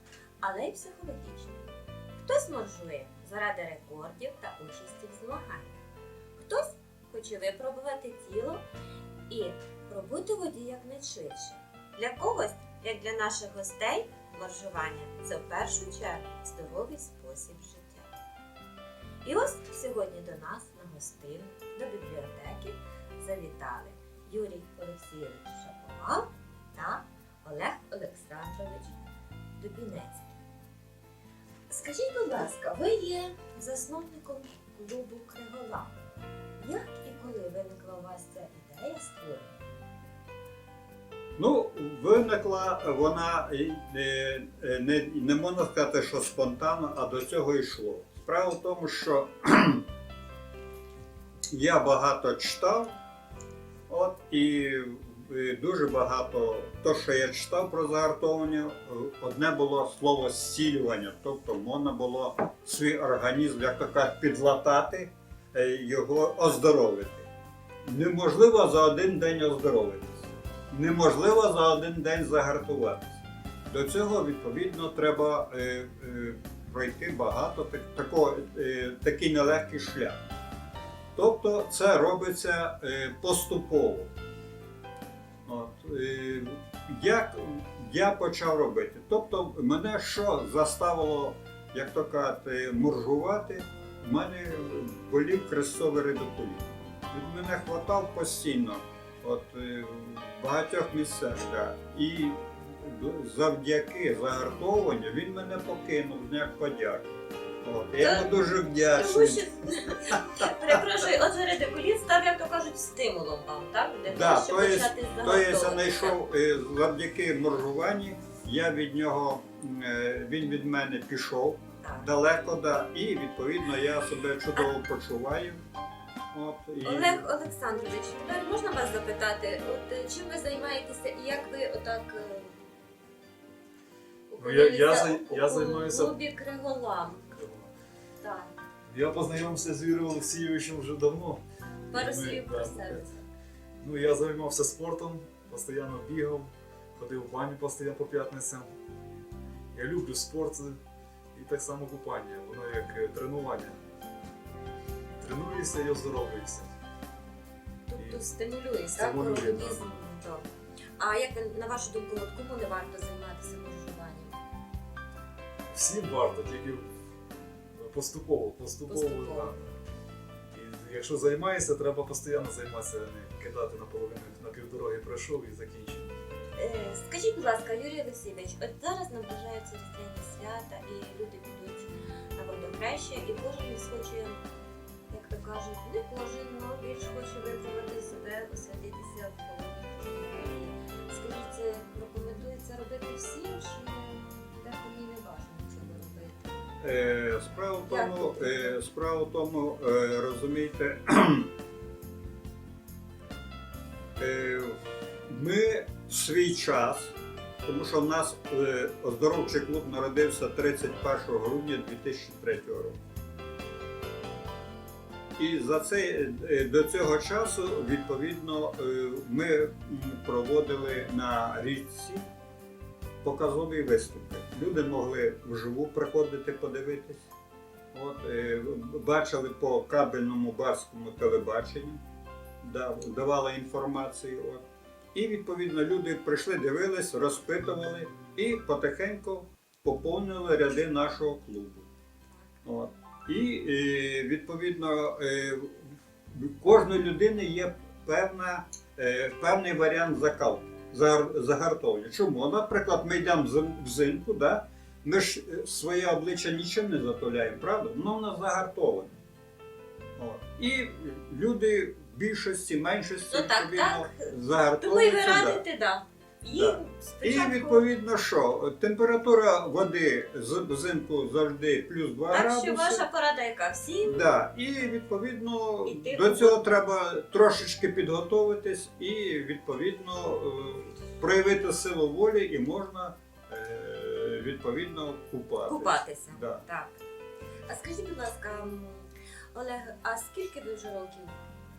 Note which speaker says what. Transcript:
Speaker 1: але й психологічної. Хтось моржує заради рекордів та участі в змаганнях, хтось хоче випробувати тіло і пробути воді якнайшвидше. Для когось, як для наших гостей, моржування це в першу чергу здоровий спосіб життя. І ось сьогодні до нас Олексійович Шаповал та Олег Олександрович Дубінецький. Скажіть, будь ласка, ви є засновником клубу Криголам. Як і коли виникла у вас ця ідея створення?
Speaker 2: Ну, виникла вона е, е, не, не можна сказати, що спонтанно, а до цього йшло. Справа в тому, що я багато читав, от, і дуже багато, то, що я читав про загартовування, одне було слово зцілювання, тобто можна було свій організм, як то кажуть, підлатати, е, його оздоровити. Неможливо за один день оздоровитися неможливо за один день загартуватися. До цього, відповідно, треба е, е, пройти багато так, тако, е, такий нелегкий шлях. Тобто це робиться е, поступово. Е, як я почав робити? Тобто, мене що заставило, як то кажуть, моржувати, в мене болів крестовий редокуліт. Від мене хватав постійно. От е, в багатьох місцях, да. і завдяки загартовуванню він мене покинув знак подяки. От, я йому дуже
Speaker 1: Тому що перепрошую, отже, редикуліт став, як то кажуть, стимулом вам, так? Для
Speaker 2: Да,
Speaker 1: того, щоб
Speaker 2: то є-
Speaker 1: почати
Speaker 2: То я знайшов е, завдяки моржуванню, я від нього, е, він від мене пішов
Speaker 1: Так.
Speaker 2: далеко, да, і відповідно я себе чудово почуваю. От, і...
Speaker 1: Олег Олександрович, тепер можна вас запитати, от е, чим ви займаєтеся і як ви отак е,
Speaker 3: Ну, я- я
Speaker 1: опинилися
Speaker 3: зай-
Speaker 1: у-
Speaker 3: я
Speaker 1: у
Speaker 3: займаюся-
Speaker 1: клубі Криголам?
Speaker 3: Я познайомився з Юрієм Олексійовичем вже давно.
Speaker 1: Пару слів про себе.
Speaker 3: Ну, я займався спортом, постійно бігав, ходив в баню постійно по п'ятницям. Я люблю спорт і так само купання. Воно як е, тренування. Тренуюся і оздоровлююся.
Speaker 1: Тобто стимулює, так?
Speaker 3: Стимулює,
Speaker 1: Організм. Так. А як на вашу думку, от кому не варто займатися моржуванням?
Speaker 3: Всім варто, тільки поступово, поступово.
Speaker 1: Поступово.
Speaker 3: І якщо займаєшся, треба постійно займатися, а не кидати на половину на півдороги пройшов і закінчив.
Speaker 1: Е, Скажіть, будь ласка, Юрій Олексійович, от зараз наближаються різдвяні свята, і люди підуть на водохреща, і кожен із хоче, як то кажуть, не кожен, але більш хоче випробувати себе, освятитися в воді. Скажіть, рекомендується робити всім,
Speaker 2: Справа в тому, е, справа в тому, е, розумієте, е, ми в свій час, тому що в нас е, оздоровчий клуб народився 31 грудня 2003 року. І за цей, е, до цього часу, відповідно, е, ми проводили на річці показові виступи. Люди могли вживу приходити подивитись. От, е, бачили по кабельному барському телебаченню, да, давали інформацію. От. І відповідно люди прийшли, дивились, розпитували і потихеньку поповнили ряди нашого клубу. От. І е, відповідно е, в кожної людини є певна, певний варіант закалки, загар- загартовування. Чому? Наприклад, ми йдемо взимку, да? ми ж е, своє обличчя нічим не затуляємо, правда? Воно в нас загартоване. І люди в більшості, меншості
Speaker 1: Ну так, так. Тому і ви
Speaker 2: так.
Speaker 1: радите, да. І
Speaker 2: Да. І відповідно що? Температура води з- взимку завжди плюс 2
Speaker 1: Так
Speaker 2: градуси.
Speaker 1: що ваша порада яка? Всім
Speaker 2: Да, і відповідно
Speaker 1: Іти
Speaker 2: до цього треба трошечки підготуватись і відповідно е, проявити силу волі і можна е, відповідно купатись.
Speaker 1: купатися.
Speaker 2: Да.
Speaker 1: Так. А скажіть, будь ласка, Олег, а скільки ви вже років